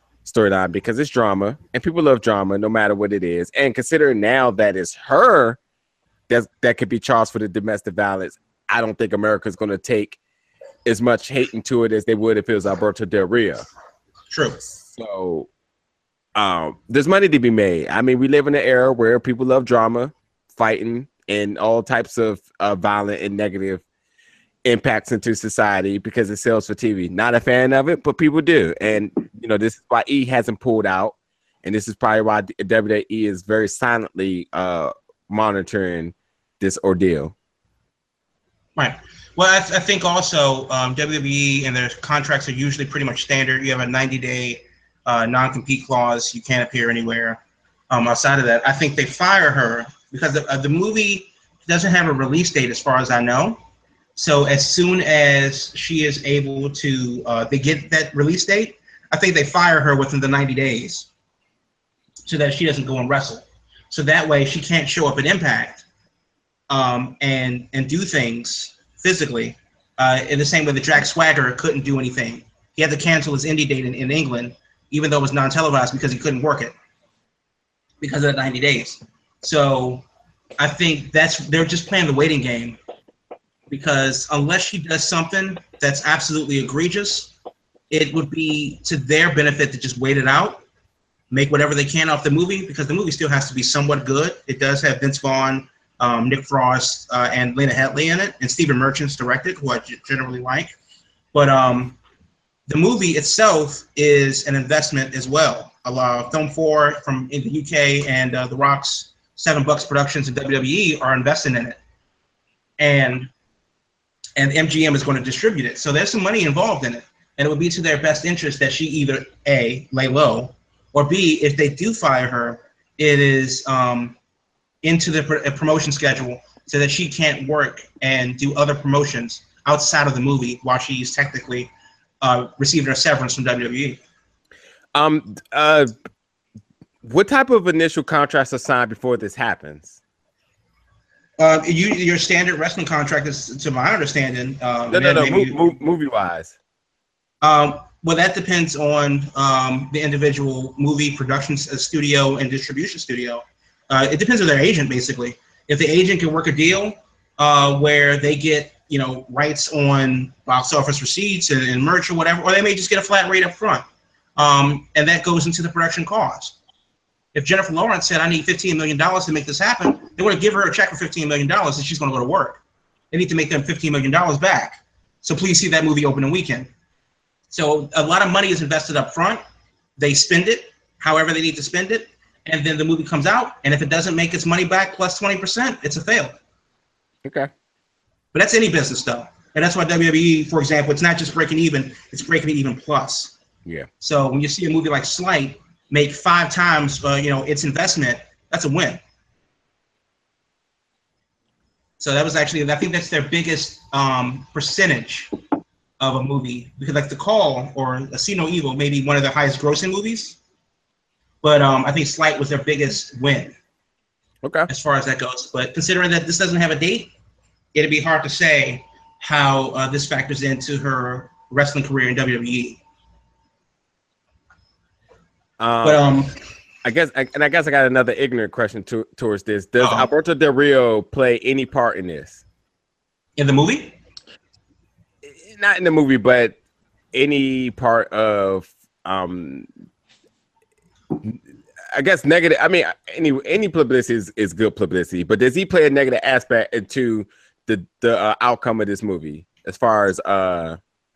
storyline because it's drama and people love drama no matter what it is. And considering now that it's her that that could be charged for the domestic violence, I don't think America's going to take as much hate into it as they would if it was Alberto Del Rio. true. So um there's money to be made. I mean, we live in an era where people love drama, fighting, and all types of uh, violent and negative impacts into society because it sells for TV. Not a fan of it, but people do. And you know, this is why E hasn't pulled out, and this is probably why WWE is very silently uh monitoring this ordeal. Right. Well, I, th- I think also um, WWE and their contracts are usually pretty much standard. You have a 90 day uh, non compete clause. You can't appear anywhere um, outside of that. I think they fire her because the, uh, the movie doesn't have a release date, as far as I know. So as soon as she is able to, uh, they get that release date. I think they fire her within the 90 days, so that she doesn't go and wrestle. So that way she can't show up at Impact um, and and do things physically. Uh, in the same way that Jack Swagger couldn't do anything. He had to cancel his indie date in, in England, even though it was non-televised because he couldn't work it because of the 90 days. So I think that's they're just playing the waiting game because unless she does something that's absolutely egregious, it would be to their benefit to just wait it out, make whatever they can off the movie because the movie still has to be somewhat good. It does have Vince Vaughn, um, Nick Frost, uh, and Lena Headey in it, and Stephen Merchant's directed, who I generally like. But um, the movie itself is an investment as well. A lot of Film 4 from in the UK and uh, The Rock's Seven Bucks Productions and WWE are investing in it. And and MGM is going to distribute it. So there's some money involved in it. And it would be to their best interest that she either A, lay low, or B, if they do fire her, it is um, into the pr- promotion schedule so that she can't work and do other promotions outside of the movie while she's technically uh, receiving her severance from. WWE. Um uh what type of initial contracts are signed before this happens? Uh, you, your standard wrestling contract is, to my understanding. Uh, No, no, no, maybe- mo- mo- movie wise. Um, well, that depends on um, the individual movie production studio and distribution studio. Uh, it depends on their agent, basically. If the agent can work a deal uh, where they get, you know, rights on box office receipts and, and merch or whatever, or they may just get a flat rate up front, um, and that goes into the production cost. If Jennifer Lawrence said, "I need $15 million to make this happen," they want to give her a check for $15 million, and she's going to go to work. They need to make them $15 million back. So please see that movie opening weekend. So a lot of money is invested up front. They spend it however they need to spend it, and then the movie comes out. And if it doesn't make its money back plus plus twenty percent, it's a fail. Okay. But that's any business though, and that's why WWE, for example, it's not just breaking even; it's breaking even plus. Yeah. So when you see a movie like Sleight, make five times, uh, you know, its investment, that's a win. So that was actually, I think that's their biggest um, percentage of a movie because, like, The Call or A See No Evil, may be one of their highest grossing movies, but um, I think Sleight was their biggest win Okay. as far as that goes. But considering that this doesn't have a date, it'd be hard to say how uh, this factors into her wrestling career in WWE. Um, But um, I guess, and I guess I got another ignorant question to, towards this. Does Uh-oh. Alberto Del Rio play any part in this? in the movie, Not in the movie, but any part of, um, I guess negative. I mean, any any publicity is, is good publicity, but does he play a negative aspect into the the uh, outcome of this movie as far as uh